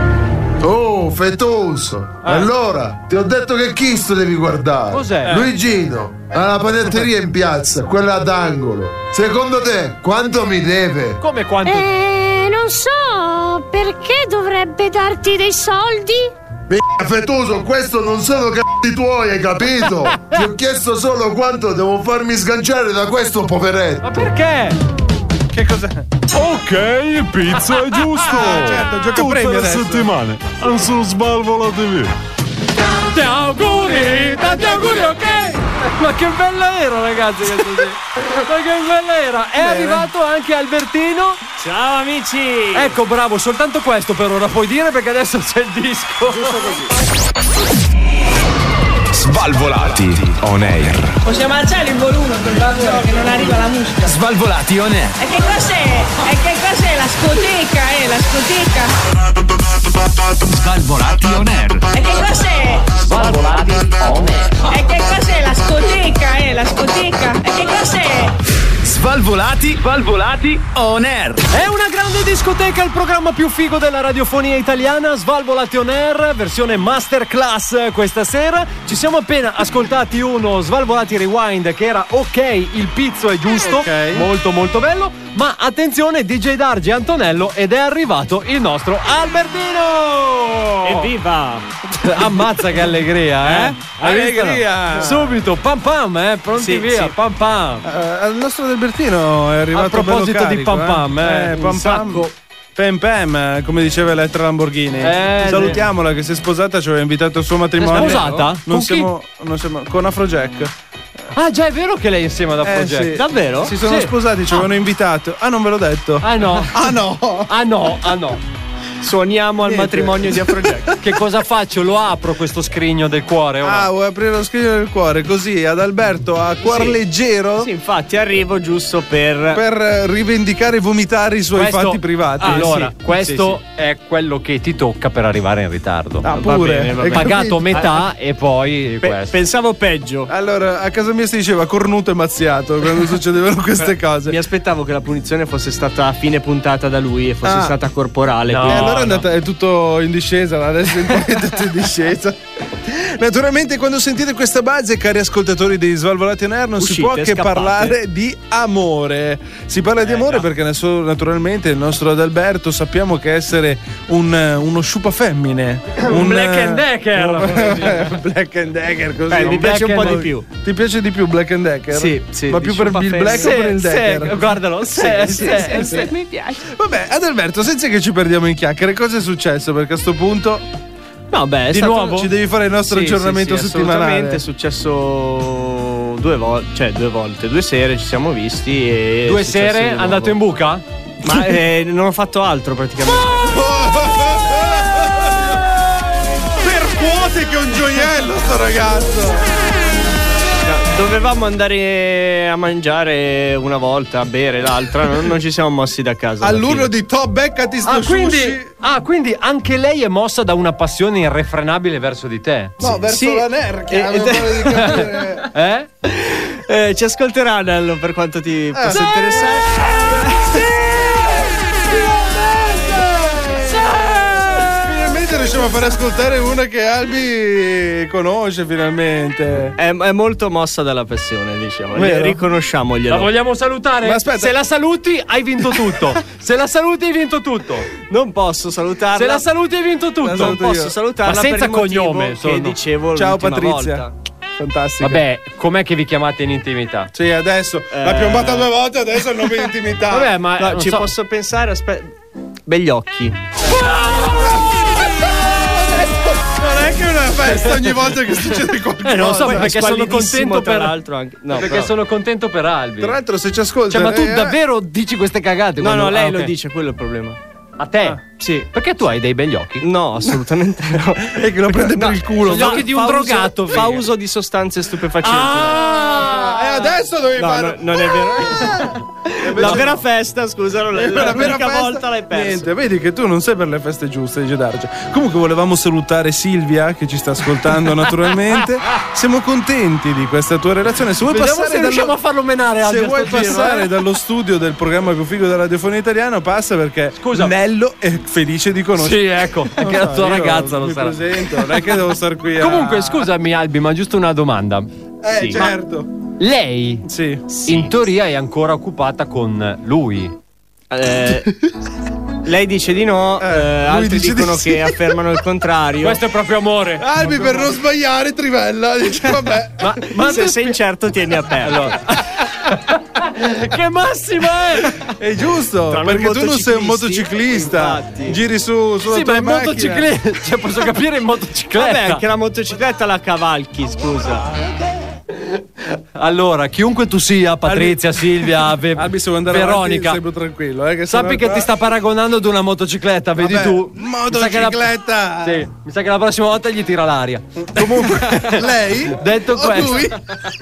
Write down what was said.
Oh, fetoso! Allora, ti ho detto che Kisto devi guardare. Eh. Eh. Cos'è? Luigino, alla panetteria in piazza, quella d'angolo. Secondo te, quanto mi deve? Come quanto? Eh, non so, perché dovrebbe darti dei soldi? Merda, Eh, Fetoso, questo non sono c***i tuoi, hai capito? Ti ho chiesto solo quanto devo farmi sganciare da questo poveretto. Ma perché? Che cos'è? Ok, il pizza è giusto. Ah, certo, gioca Tutte premi le adesso. settimane. Ansu Svalvola TV. Tanti auguri, tanti auguri, ok? Ma che bella era, ragazzi, questa sì. Ma che bella era! È arrivato anche Albertino. Ciao amici! Ecco, bravo, soltanto questo per ora puoi dire perché adesso c'è il disco. Giusto così. Svalvolati on air. Possiamo alzare il volume per favore che non arriva la musica. Svalvolati on air. E che cos'è? E che cos'è la scoteca? Eh, la scoteca. Svalvolati on air. E che cos'è? Svalvolati on air. E che cos'è la scoteca? Eh, la scoteca. E che cos'è? Svalvolati, svalvolati on air. È una grande discoteca, il programma più figo della radiofonia italiana, Svalvolati on air, versione masterclass questa sera. Ci siamo appena ascoltati uno Svalvolati Rewind che era ok, il pizzo è giusto, molto molto bello, ma attenzione DJ Dargi Antonello ed è arrivato il nostro Albertino! Evviva! Ammazza che allegria, eh? Eh? Hai visto? Allegria! Subito, pam pam, eh? Pronti Sì, via, sì. pam pam! Eh, il nostro Albertino è arrivato A proposito bello di carico, Pam Pam, eh, eh un Pam Pam. sacco. Pam Pam, eh, come diceva Elettra Lamborghini. Eh, Salutiamola che si è sposata, ci aveva invitato al suo matrimonio. È sposata? Con Non chi? siamo, non siamo con Afrojack. Ah, già è vero che lei è insieme ad Afrojack? Eh, sì. Davvero? Si sono Sì. sposati, ci Ah. avevano invitato. Ah, non ve l'ho detto. Ah no. Ah no. Ah no, ah no. Suoniamo al Niente. matrimonio di Afrojack. che cosa faccio? Lo apro questo scrigno del cuore o no? Ah, vuoi aprire lo scrigno del cuore? Così ad Alberto a cuor Sì. leggero. Sì, infatti arrivo giusto per. Per eh, rivendicare e vomitare i suoi Questo- Ah, fatti privati. Allora, Sì. questo Sì, è quello che ti tocca per arrivare in ritardo. Ah, pure. Hai Pagato capito? Ah, metà e poi questo. Pensavo peggio. Allora, a casa mia si diceva cornuto e mazziato quando succedevano queste cose. Mi aspettavo che la punizione fosse stata a fine puntata da lui e fosse Ah. stata corporale. E quindi- allora è, andata, è tutto in discesa, da adesso in poi è tutto in discesa. Naturalmente, quando sentite questa base, cari ascoltatori di Svalvolati on Air, non si Uscite, può che scappate. Eh, parlare di amore. Si parla di amore perché adesso, naturalmente il nostro Adalberto sappiamo che essere un, eh, uno sciupafemmine. Un Black and Decker. un- black and Decker così. Beh, mi Un piace Black un po' and- di più. Ti piace di più Black and Decker? Sì, sì, Ma più per il sciupafemmine. Black o per il Sì, sì, Decker? guardalo, Sì, se, sì, se, sì, se. sì. Vabbè, Adalberto, senza che ci perdiamo in chiacchiere, cosa è successo? Perché a sto punto. No, beh, è Di stato- boh. nuovo? Ci devi fare il nostro Sì, aggiornamento sì, sì, settimanale. Assolutamente, è successo due volte, cioè due volte, due sere ci siamo visti e Due sere andato in buca? Ma eh, non ho fatto altro praticamente. Percuote che un gioiello sto ragazzo! No, Dovevamo andare a mangiare una volta, a bere l'altra, non, non ci siamo mossi da casa. alla All'urlo fine. di Top Beccati sto Ah sushi. quindi, ah, quindi anche lei è mossa da una passione irrefrenabile verso di te? No, verso Sì. la nerchia. E- avevo ed- paura di capire. Eh? Eh, ci ascolterà Nello per quanto ti possa Sì! interessare. Finalmente riusciamo a far ascoltare una che Albi conosce finalmente. È, è molto mossa dalla passione, diciamo. Vero. La Riconosciamoglielo. vogliamo salutare? Ma aspetta. Se la saluti hai vinto tutto. Se la saluti hai vinto tutto. Non posso salutarla. Se la saluti hai vinto tutto. La saluto non posso io. salutarla Ma senza per il motivo cognome, che sono. dicevo Ciao l'ultima Patrizia. volta. Fantastica. Vabbè, com'è che vi chiamate in intimità? Sì, adesso Eh. l'ha piombata due volte, adesso è il nome di intimità. Vabbè, ma Ah, No, non ci so- posso pensare, aspetta. Begli occhi. Non è che è una festa ogni volta che succede qualcosa. Eh, non lo so Poi è perché sono squallidissimo, contento per tra l'altro anche. No, perché però- sono contento per Albi. Tra l'altro, se ci ascolta. Cioè, ma tu eh, davvero dici queste cagate? No, quando- no, lei ah, lo ok. dice, quello è il problema. A te? Sì. Perché tu hai dei begli occhi? No, assolutamente no. È che lo prende per il culo. gli occhi di un drogato, Ah! Uso, fa figa. uso di sostanze stupefacenti. E eh, adesso dovevi No, no, fare. non è Ah! vero. la vera festa, scusa, non l'hai- La vera l'unica festa- volta l'hai persa. Niente, vedi che tu non sei per le feste giuste, dice Darge. Comunque volevamo salutare Silvia che ci sta ascoltando naturalmente. Siamo contenti di questa tua relazione. Se vuoi Vediamo passare se dallo- riusciamo a farlo menare Albi, Se a vuoi sto giro, passare eh. dallo studio del programma più figo della radiofonia italiana, passa perché Scusa. Nello è felice di conoscerti. Sì, ecco, anche la tua Io ragazza lo mi sarà. presento, non è che devo star qui. a- Comunque, scusami Albi, ma giusto una domanda. Eh, Sì. certo. Lei Sì. in teoria è ancora occupata con lui. Eh, lei dice di no, eh, altri dice di dicono sì. che affermano il contrario. è proprio amore. Albi per non sbagliare, trivella. Dice, vabbè. Ma, ma se tu- sei incerto, tieni aperto. che massima è! È giusto, Tra noi perché tu non sei un motociclista. infatti. Giri su sulla Sì, tua ma in macchina. motocicletta. Cioè, posso capire in motocicletta. Vabbè, anche la motocicletta la cavalchi, scusa. Allora, chiunque tu sia, Patrizia, Silvia, Ve- Albi, se vuoi andare Veronica, avanti, stai più tranquillo. Eh, che sappi sennò che qua- ti sta paragonando ad una motocicletta, vedi Vabbè, tu? motocicletta! Mi sa, che la... Sì, mi sa che la prossima volta gli tira l'aria. Comunque, lei? Detto o questo, Oh, lui?